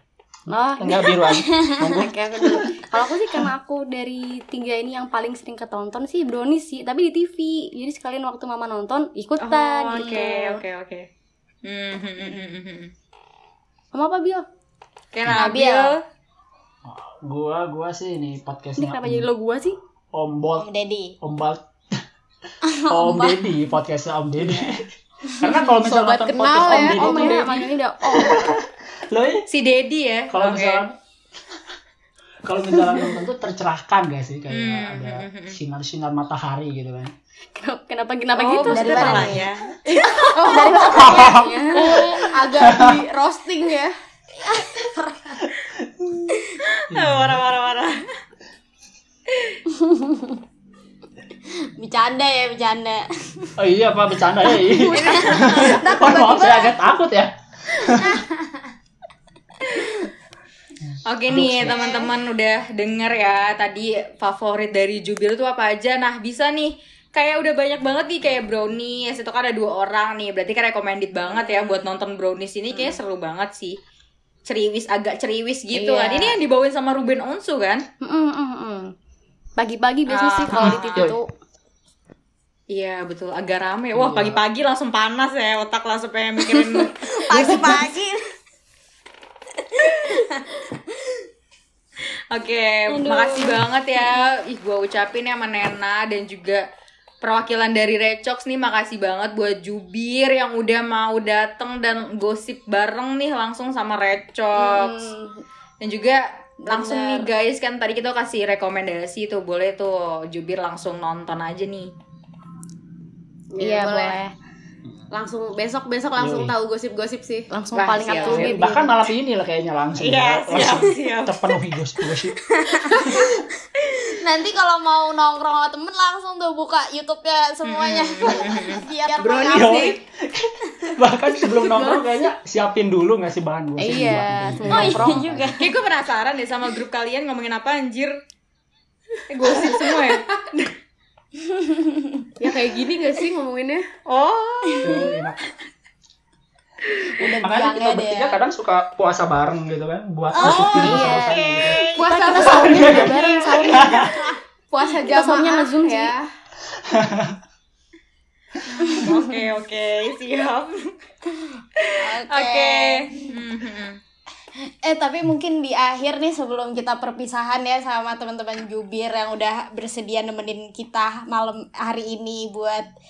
Hmm. oh Enggak biru aja. Monggo. Oke, aku dulu. Kalau aku sih karena aku dari tiga ini yang paling sering ketonton sih Brownies sih, tapi di TV. Jadi sekalian waktu mama nonton ikutan Oh, gitu. Oke, oke, oke. Hmm, hmm, hmm, hmm, hmm. Sama apa Bil? Oke, Nabil. Gua gua sih ini Ini podcastnya kenapa jadi lo gua sih? Om Bolt, Om Deddy Om Bolt. Om Deddy, podcastnya Om Deddy. Karena kalau misalnya Sobat nonton kenal podcast Om ya, Deddy, Oh, Om mana Deddy. manggilnya udah oh. lo ya, Si Dedi ya. kalau Oke. misalnya kalau misalnya nonton tuh tercerahkan gak sih kayak Hmm, ada hmm, hmm, hmm. sinar-sinar matahari gitu kan. Kenapa kenapa, kenapa Oh, gitu? maksudnya Dari mana palanya. Agak di roasting ya. Warah, warah, warah. bercanda ya bercanda Oh iya Pak bercanda ya. iya. Mohon maaf saya agak takut ya. Oke nih teman-teman udah denger ya tadi favorit dari Jubil tuh apa aja. Nah bisa nih kayak udah banyak banget nih kayak brownies itu kan ada dua orang nih berarti kan recommended banget ya buat nonton brownies ini kayak seru banget sih ceriwis agak ceriwis gitu kan ini yang dibawain sama Ruben Onsu kan Ah, Mm, mm, mm, mm. Pagi-pagi biasanya sih kalau di TV Yoi. tuh Iya betul agak rame. Wah pagi-pagi langsung panas ya otak langsung pengen mikirin. Pagi-pagi. Oke makasih banget ya. Ih gua ucapin ya sama Nena dan juga perwakilan dari Recox nih makasih banget buat Jubir yang udah mau dateng dan gosip bareng nih langsung sama Recox. Dan juga langsung nih guys kan tadi kita kasih rekomendasi tuh boleh tuh Jubir langsung nonton aja nih. Iya, boleh. Langsung besok besok langsung Yoi. tahu gosip-gosip sih. Langsung Wah, paling gitu. siap. up to date. Bahkan malam ini lah kayaknya langsung. ya. Iya, siap, Langsung siap. Terpenuhi gosip-gosip. Nanti kalau mau nongkrong sama temen langsung tuh buka YouTube-nya semuanya. Biar Brownies mengabdi. nih. Iya. Bahkan sebelum nongkrong kayaknya siapin dulu nggak sih bahan gosip Iya, buat sebelum nongkrong. juga. Kayak gue penasaran deh sama grup kalian ngomongin apa anjir. Eh, Gosip semua ya. Ya kayak gini gak sih ngomonginnya? Oh. Tuh, enak. Udah Makanya biangnya kita deh. bertiga kadang suka puasa bareng gitu kan buat nutupin dosa-dosanya gitu. Puasa kita sahurnya juga bareng sahurnya. Puasa Kita jamaah sahurnya nge-zoom sih. ya. Oke, oke, siap. Oke. Oke. Mhm. Eh tapi mungkin di akhir nih sebelum kita perpisahan ya sama teman-teman jubir yang udah bersedia nemenin kita malam hari ini buat